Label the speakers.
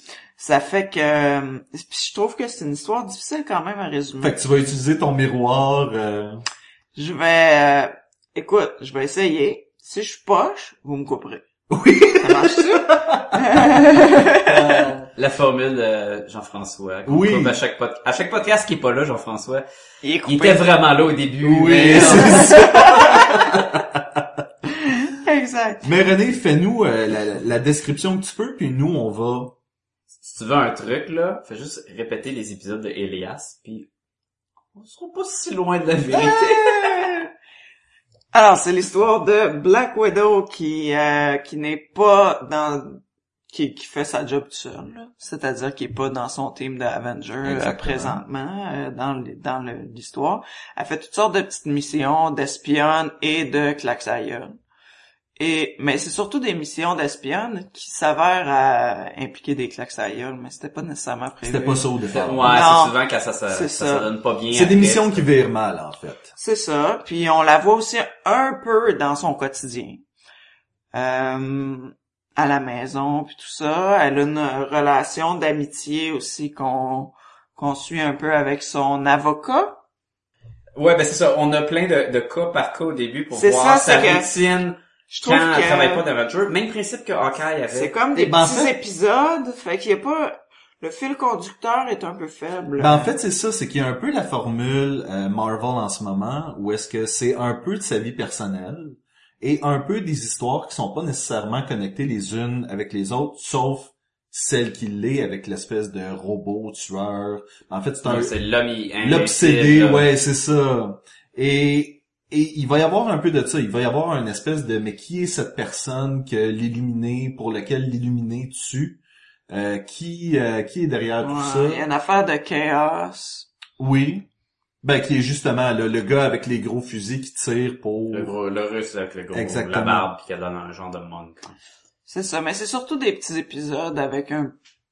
Speaker 1: Ça fait que, euh, puis je trouve que c'est une histoire difficile quand même à résumer.
Speaker 2: Fait que tu vas utiliser ton miroir. euh,
Speaker 1: Je vais, euh, écoute, je vais essayer. Si je suis poche, vous me couperez.
Speaker 2: Oui.
Speaker 1: Ça marche ça?
Speaker 3: La formule de Jean-François. qu'on
Speaker 2: Oui.
Speaker 3: trouve À chaque, pod- à chaque podcast qui est pas là, Jean-François.
Speaker 1: Il est
Speaker 3: Il
Speaker 1: coupé.
Speaker 3: était vraiment là au début.
Speaker 2: Oui,
Speaker 3: mais-
Speaker 2: c'est ça.
Speaker 1: Exact.
Speaker 2: Mais René, fais-nous euh, la, la- la description que tu peux, puis nous, on va...
Speaker 3: si tu veux un truc, là, fais juste répéter les épisodes de Elias, puis on sera pas si loin de la vérité.
Speaker 1: Alors, c'est l'histoire de Black Widow qui euh, qui n'est pas dans qui, qui fait sa job tout seul, là. c'est-à-dire qui est pas dans son team de Avenger euh,
Speaker 3: Exactement.
Speaker 1: présentement euh, dans le- dans le- l'histoire. Elle fait toutes sortes de petites missions d'espionne et de klaxaïeul. Et mais c'est surtout des missions d'espionne qui s'avèrent à impliquer des klaxaïeuls, mais c'était pas nécessairement prévu.
Speaker 2: C'était pas ça au
Speaker 3: Ouais,
Speaker 2: départ.
Speaker 1: Non.
Speaker 3: c'est souvent quand ça, ça, ça,
Speaker 1: C'est
Speaker 3: se
Speaker 1: ça.
Speaker 3: donne pas bien.
Speaker 2: C'est des
Speaker 3: après.
Speaker 2: missions qui virent mal, en fait.
Speaker 1: C'est ça. Puis on la voit aussi un peu dans son quotidien. Euh, à la maison, puis tout ça. Elle a une relation d'amitié aussi qu'on qu'on suit un peu avec son avocat.
Speaker 3: Ouais, ben c'est ça. On a plein de, de cas par cas au début pour
Speaker 1: C'est ça,
Speaker 3: voir
Speaker 1: c'est
Speaker 3: sa
Speaker 1: que-
Speaker 3: routine
Speaker 1: Je trouve
Speaker 3: quand elle travaille pas
Speaker 1: que
Speaker 3: d'Avenger. Même principe que Hawkeye
Speaker 1: c'est
Speaker 3: avait.
Speaker 1: comme des
Speaker 2: Ben, en
Speaker 1: petits
Speaker 2: fait-
Speaker 1: épisodes. Fait qu'il y a pas... Le fil conducteur est un peu faible.
Speaker 2: Ben, en fait, c'est ça, c'est qu'il y a un peu la formule euh, Marvel en ce moment, où est-ce que c'est un peu de sa vie personnelle et un peu des histoires qui sont pas nécessairement connectées les unes avec les autres, sauf celle qui l'est avec l'espèce de robot tueur. En fait, c'est un,
Speaker 3: Non, C'est l'homme il- invincible,
Speaker 2: L'obsédé,
Speaker 3: là.
Speaker 2: ouais, c'est ça. Et, et il va y avoir un peu de ça. Il va y avoir une espèce de mais qui est cette personne que l'illuminé, pour laquelle l'illuminé tue? Euh, qui, euh, qui est derrière
Speaker 1: Ouais,
Speaker 2: tout
Speaker 1: Il y a
Speaker 2: ça?
Speaker 1: une affaire de chaos.
Speaker 2: Oui. Ben, qui est justement là, le gars avec les gros fusils qui tire pour...
Speaker 3: Le gros, le russe avec le gros,
Speaker 2: Exactement.
Speaker 3: la barbe pis qu'elle donne un genre de monk.
Speaker 1: C'est ça. Mais c'est surtout des petits épisodes avec un,